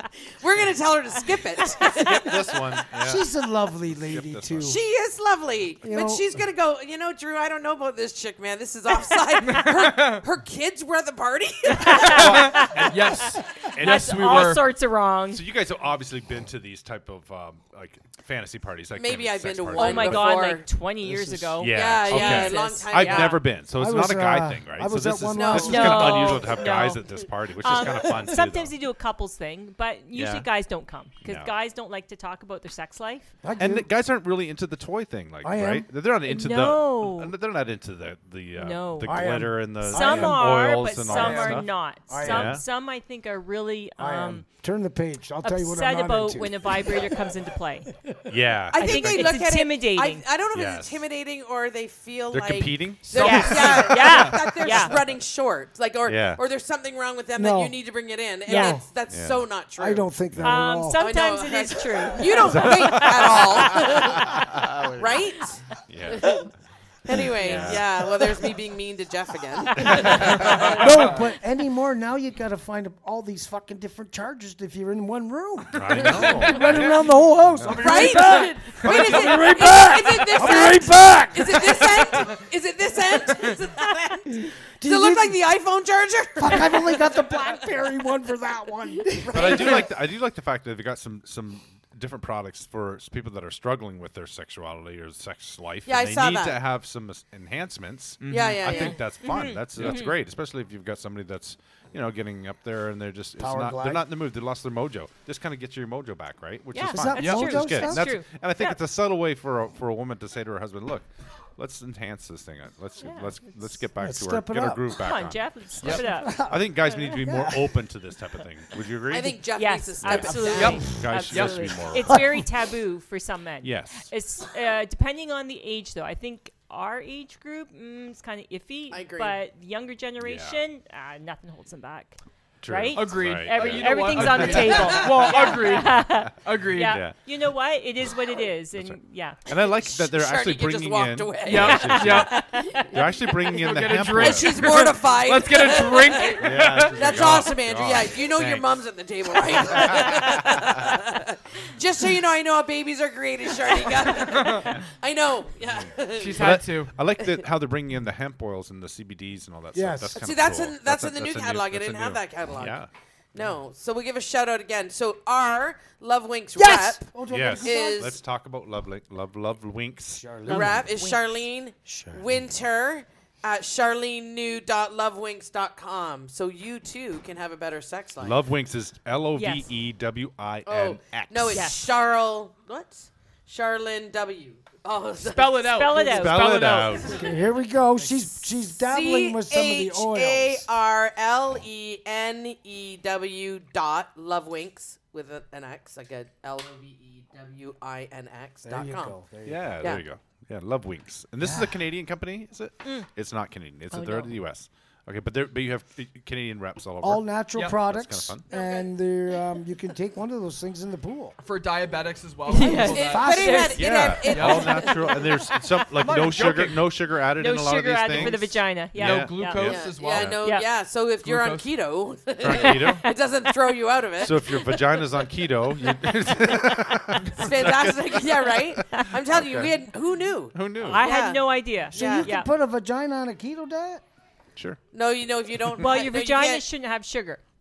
We're gonna tell her to skip it. this one. Yeah. She's a lovely lady, this too. one. She is lovely, You but know- she's gonna go. You know, Drew, I don't know about this chick, man. This is offside. her, her kids were at the party. yes, And yes, so- we All were. sorts of wrong. so you guys have obviously been to these type of um, like fantasy parties. Like Maybe fantasy I've been sex to parties. one oh my god, before. like 20 years is- ago. Yeah, yeah, yeah, okay. long Jesus. time. I've yeah. never been, so it's I not was, a guy uh, thing, right? I so was this at is, one this last is kind of No, unusual to have guys no. at this party, which is Um, kind of fun. too, Sometimes though. they do a couples thing, but usually Yeah. guys don't come because No. guys don't like to talk about their sex life. I and do. the guys aren't really into the toy thing, like I am. right? They're not into No. the. They're not into the the uh, No. the I am. glitter and the Some and are, oils but and all some that are stuff. not. I some, am. some I think are really I am. um, Turn the page. I'll tell you what I'm upset not about into. when a vibrator comes into play. Um, Yeah, I think, think they it's look at It, intimidating. I, I don't know if Yes. it's intimidating or they feel they're like competing. They're, Yes. Yeah, Yeah. That they're Yeah. just running short, like or Yeah. or there's something wrong with them No. that you need to bring it in, and Yeah. that's, that's Yeah. so not true. I don't think that at Um, all. sometimes I it know. is true. You don't think at all, right? yeah. Anyway, yeah. Well, there's me being mean to Jeff again. no, but anymore, now you got to find all these fucking different charges if you're in one room. I know. Running around the whole house. I'll be Right? back. Wait, is it, right is- back. is it this I'll be end? right back. Is it this end? Is it this end? Is it that end? Does you it look get- like the iPhone charger? Fuck, I've only got the BlackBerry one for that one. but I do like the, I do like the fact that they've got some some different products for s- people that are struggling with their sexuality or sex life. Yeah, and I they saw need to that. have some es- enhancements. Yeah, yeah, yeah. I think that's fun. That's that's great, especially if you've got somebody that's you know getting up there and they're just it's Power not, glide. they're not in the mood. They lost their mojo. This kind of gets your mojo back, right? Which Yeah. is Is fun. that yeah, mojo which is good. stuff? And, that's, True. and I think Yeah. it's a subtle way for a, for a woman to say to her husband, "Look, let's enhance this thing. Let's let's let's get back Let's to our step it get our up. groove back Come on, on." Jeff, let's step it up. I think guys need to be more open to this type of thing. Would you agree? I think Jeff needs to yes, step absolutely. it down. Yep. Guys should just be absolutely. more- It's very taboo for some men. Yes. It's uh, depending on the age, though. I think our age group, mm, it's kind of iffy. I agree. But younger generation, uh, nothing holds them back. True. Right? Agreed. Right, Every- yeah. You know what? everything's on the Agreed. table. well, agreed. Agreed. Yeah. Yeah. You know what? It is what it is, and yeah. And I like that they're Shardy actually could just bringing walked in. away. Yep. Yep. They're actually bringing in the get a hemp drink. oil. And she's mortified. Let's get a drink. Yeah, she's That's like, "Oh, awesome, Andrew. God, Yeah, you know your thanks." mom's at the table, right? Just so you know, I know how babies are created, Sharnika. I know. Yeah. She's But had I, to. I like the, how they're bringing in the hemp oils and the CBDs and all that Yes. stuff. That's See, kinda that's cool. in that's, a- in the new a catalog. I that's a didn't have new- that catalog. Yeah. No. So we give a shout out again. So our Love Winks Yes. rep, Oh, do I Yes. gotta go Is- Let's talk about love, link, love, love winks. back? rep is Charlene Winter at charlenenew.lovewinks.com. So you too can have a better sex life. Love winks is L O V E W I N Oh, X. no, it's Yes. Charl. What? Charlene W. Oh, Spell it out. Spell it out. Spell it out. Okay, here we go. She's she's dabbling with some of the C H oils. A R L E N E W dot lovewinks with a- an X, like a L O V E W I N X There dot you com. go. There you Yeah, Yeah. there you go. Yeah, Love Winks. And this is a Canadian company, is it? Mm. It's not Canadian. Oh, It's they're out of the U.S. Okay, but there, but you have uh, Canadian reps all over. All natural Yep. products, That's and they're, um, you can take one of those things in the pool. For diabetics as well. It, Yeah. but it had, it yeah, had, it, all natural. And there's some like no sugar, no sugar added No in a lot of sugar these added things. for the vagina. Yeah. No Yeah. glucose yeah, as well. yeah, no, Yeah. yeah. So if you're on keto, it doesn't throw you out of it. So if your vagina's on keto, you, it's fantastic. yeah, right. I'm telling you, we had who knew? who knew? I Yeah. had no idea. So Yeah. you can put a vagina on a keto diet. sure. No, you know if you don't. Well, your no, you vagina can't- shouldn't have sugar.